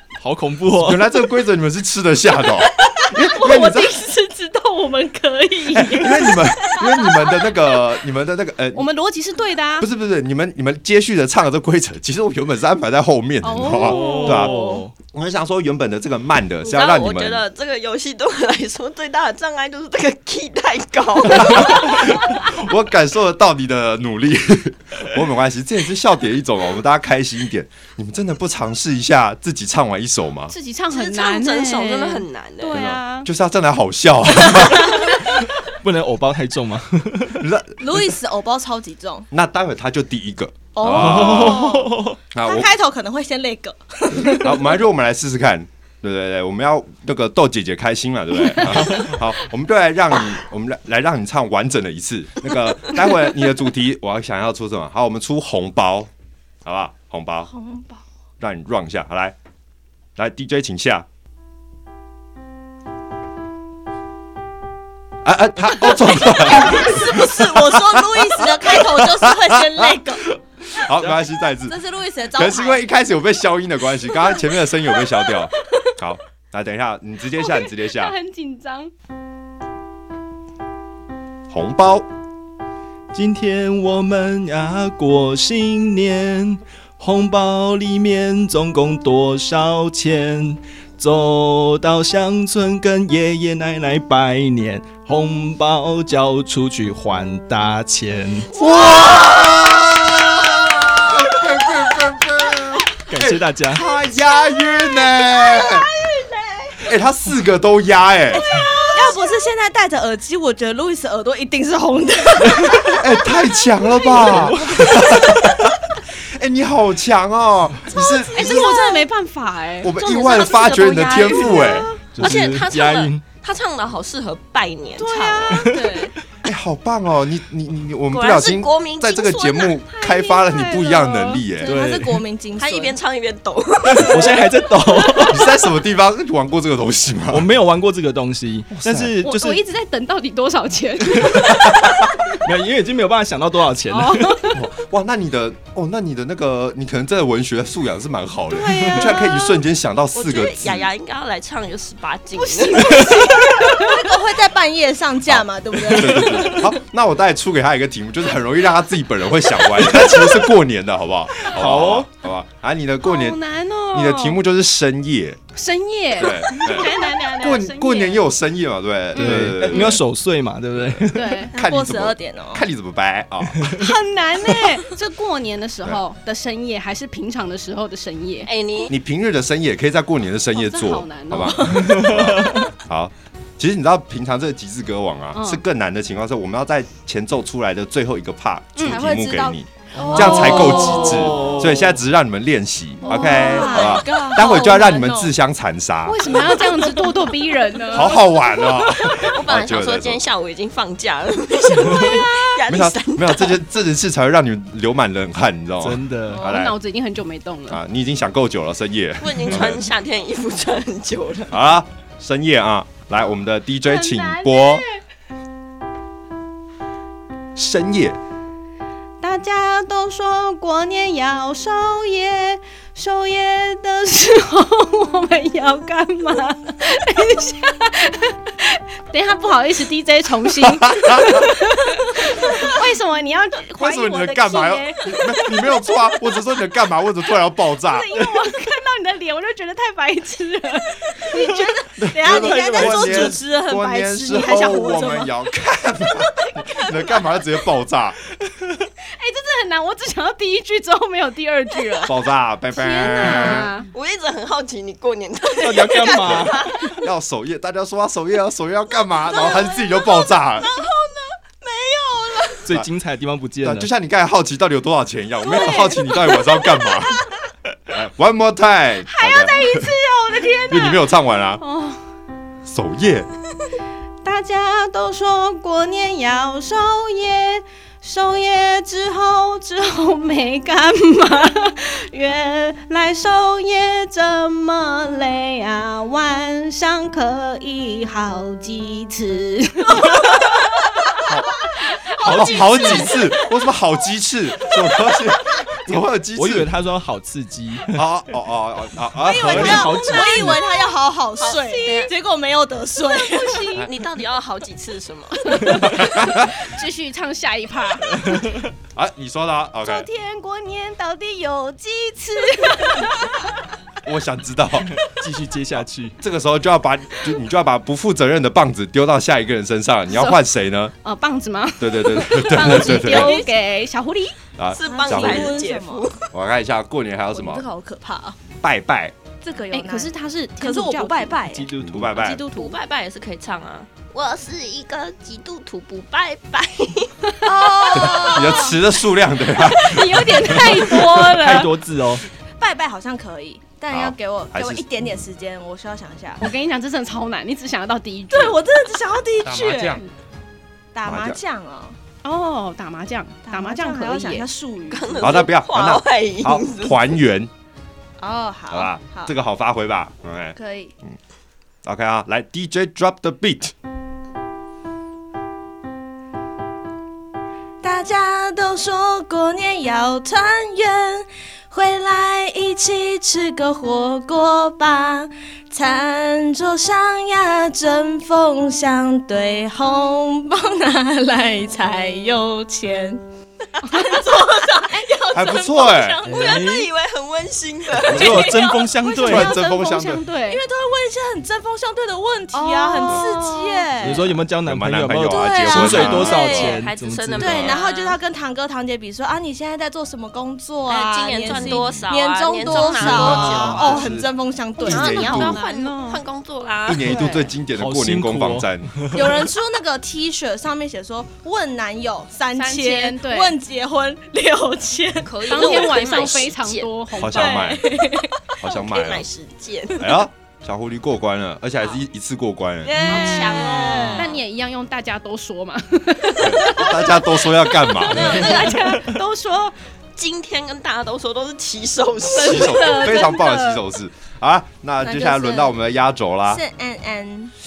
好恐怖哦 原！来这个规则你们是吃得下 的、哦，因为因为你知道，是知道我们可以， 因为你们因为你们的那个你们的那个呃， 我们逻辑是对的啊不。是不是，你们你们接续的唱的这规则，其实我原本是安排在后面的，你知道吗？哦对啊，我很想说原本的这个慢的你是知要道让你我哦们觉得这个游戏对我来说最大的障碍就是这个 key 太 高，我感受得到你的努力， 不过没关系，这也是笑点一种哦嘛，我们大家开心一点。你们真的不尝试一下自己唱完一首吗？自己唱其很实难、唱欸，整首真的很难的。对啊。就是要站得好笑、 啊，不能偶包太重吗？你知道路易斯偶包超级重那待会他就第一个。啊哦，那他啊我，开头可能会先那 个， 然后我们来就我们来试试看，对对对，我们要那个逗姐姐开心嘛，对不对？好，好我们就来让你，我们来来让你唱完整的一次。那个待会你的主题我要想要出什么？好，我们出红包，好不好？红包，红包让你 run 一下，好来，来 DJ 请下。啊啊，他 哦，错了，是不是？我说路易斯的开头就是会先那个，好，没关系，再一次。这是路易斯的招可能是因牌。为一开始有被消音的关系，刚刚前面的声音有被消掉。好，那等一下，你直接下，你直接 他下。很紧张。红包，今天我们呀过新年，红包里面总共多少钱？走到乡村跟爷爷奶奶拜年，红包交出去还大钱。感谢大家。他押韵呢、哎、他四个都押哎、啊要不是现在戴着耳机，我觉得路易斯耳朵一定是红的。哎、太强了吧！ 哎、你好强哦！你是哎，这个我真的没办法哎我。们意外的发掘你的天赋哎、而且他就是唱押的韵，他唱的好适合拜年唱对哦，啊， 对，哎、好棒哦！你你你你，我们果不然小是心国民在这个精节神啊目开发了你不一样的能力哎、对，他是国民精他一边唱一边抖。 我现在还在抖，你是在什么地方玩过这个东西吗？我没有玩过这个东西，但是我就是我一直在等到底多少钱。没有，因为已经没有办法想到多少钱了。哦，哇，那你的哦，那你的那个，你可能真的文学素养是蛮好的，对呀你居然可以一瞬间想到啊我四觉个得字雅。雅应该要来唱一个十八禁的，这个会在半夜上架 嘛，对不对对？对对，好，那我再出给他一个题目，就是很容易让他自己本人会想歪， 但其实是过年的，好不好？好不好哦，好吧。啊，你的过年 好，难哦。你的题目就是深夜，深夜，对 对，难难难难。过深夜过年也有深夜嘛，对不对对对对，对你对要，守岁嘛，对不对？对，看你过怎十么二点哦，看你怎么掰啊。很难 哎。这过年的时候的深夜，还是平常的时候的深夜？哎，你你平日的深夜也可以在过年的深夜做，哦这好好吧难？ 好，其实你知道，平常这个极致歌王啊、嗯是更难的情况是，我们要在前奏出来的最后一个 part 嗯出才会题目知给道你，哦这样才够极致。哦所以现在只是让你们练习、o k 好不 Oh 好 my？god，待会就要让你们好难自哦相残杀，为什么要这样子咄咄逼人呢？好好玩哦！我本来想说今天下午已经放假了，没想到 压没力想山到没有这件这件事才会让你们流满冷汗，你知道吗？真的，好我来脑子已经很久没动了。啊，你已经想够久了，深夜我已经穿夏天衣服穿很久了。好啊，深夜啊，来我们的 DJ 请难播。深夜，大家都说过年要守夜，守夜的时候我们要干嘛？等一下， 等一下，不好意思，DJ 重新。 为什么你要为怀疑什么你我的的干嘛要？气耶你没你没有错啊，我只说你的干嘛，我怎么突然要爆炸不是？因为我看到你的脸，我就觉得太白痴了。等一下你还现在在说主持人很过白年痴，时你还想候活我着们吗？要干嘛？你的干嘛要直接爆炸？哎、这真的很难，我只想到第一句，之后没有第二句了。爆炸，拜 天拜！哪！ 我一直很好奇你过年到 到底要干嘛？要守夜，大家说要守夜，要守夜要干嘛？然后他自己就爆炸了。最精彩的地方不见对，了，就像你刚才好奇到底有多少钱一样，我们也很好奇你到底晚上要干嘛。 来，One more time，还要再一次哦，我的天因为你没有唱完啊。哦。守夜，大家都说过年要守夜，守夜之后之后没干嘛， 原来守夜这么累啊，晚上可以好几次。好好几次，我什么好鸡翅？什么东 西？怎么会有鸡翅？我以为他说好刺激，啊哦哦哦啊！我以为他要好几次我以为他要好好睡，结果没有得睡。底，你到底要好几次什么？继续唱下一趴。啊，你说的啊昨，OK，天过年到底有几次？我想知道，继续接下去。这个时候就要把就你就要把不负责任的棒子丢到下一个人身上，你要换谁呢？ 呃，棒子吗？对对对对对棒对子对对丢给小狐狸。啊！ 是帮小你狐还狸是姐夫？我看一下过年还有什么这个好可怕啊！拜拜，这个有哎、难，可是他是，可是我不拜，拜欸，基督不徒拜基拜，督徒不拜拜也是可以唱啊。我是一个基督徒，不拜拜。哦 你的词的数量对吧？你有点太多太了。多字哦，拜拜好像可以，但好要给我还是给我一点点时间，我需要想一下。我跟你讲，这真的超难，你只想得到第一句。对，我真的只想要第一打句麻将欸，打麻将啊，哦，打麻将，打麻将还可要以想一下耶。术语。好那不要话外音。 好，团圆，哦，好吧好，，这个好发挥吧，OK 可以。 OK 啊，来 DJ drop the beat，大大家都说过年要团圆，回来一起吃个火锅吧。餐桌上呀，针锋相对，红包拿来才有钱。还不错哎、我原本以为很温馨的，我就有针锋相为对什。么要突然针锋相对对，因为都会问一些很针锋相对的问题啊，哦很刺激耶。你说有没有交男有没朋有友？男朋友有没有啊？对结啊婚薪啊水多少对钱？孩子怎么生之了类没的有对，然后就啊是要跟堂哥堂姐比说啊，你现在在做什么工作啊？哎今年赚是多少啊？年终年多拿少多啊？久？啊哦，就是很针锋相对。一然后年你要不一要度换换工作啦一？年一度最经典的过年哦攻防战，有人出那个 T 恤，上面写说问男友三三千对问结婚六千，可以， 当天晚上非常多红好包，想 买，啊好想那我可以买十件，可以买哦！买十哎件，呀，小狐狸过关了，而且还是一一次过关了。耶强哦！那你也一样用大家都 说嘛，大家都说要干嘛？嗯啊大家都说今天跟大家都说都是起手洗 式，手的非常棒的洗手式。好啦，那接下来轮到我们的压轴啦是，嗯安安，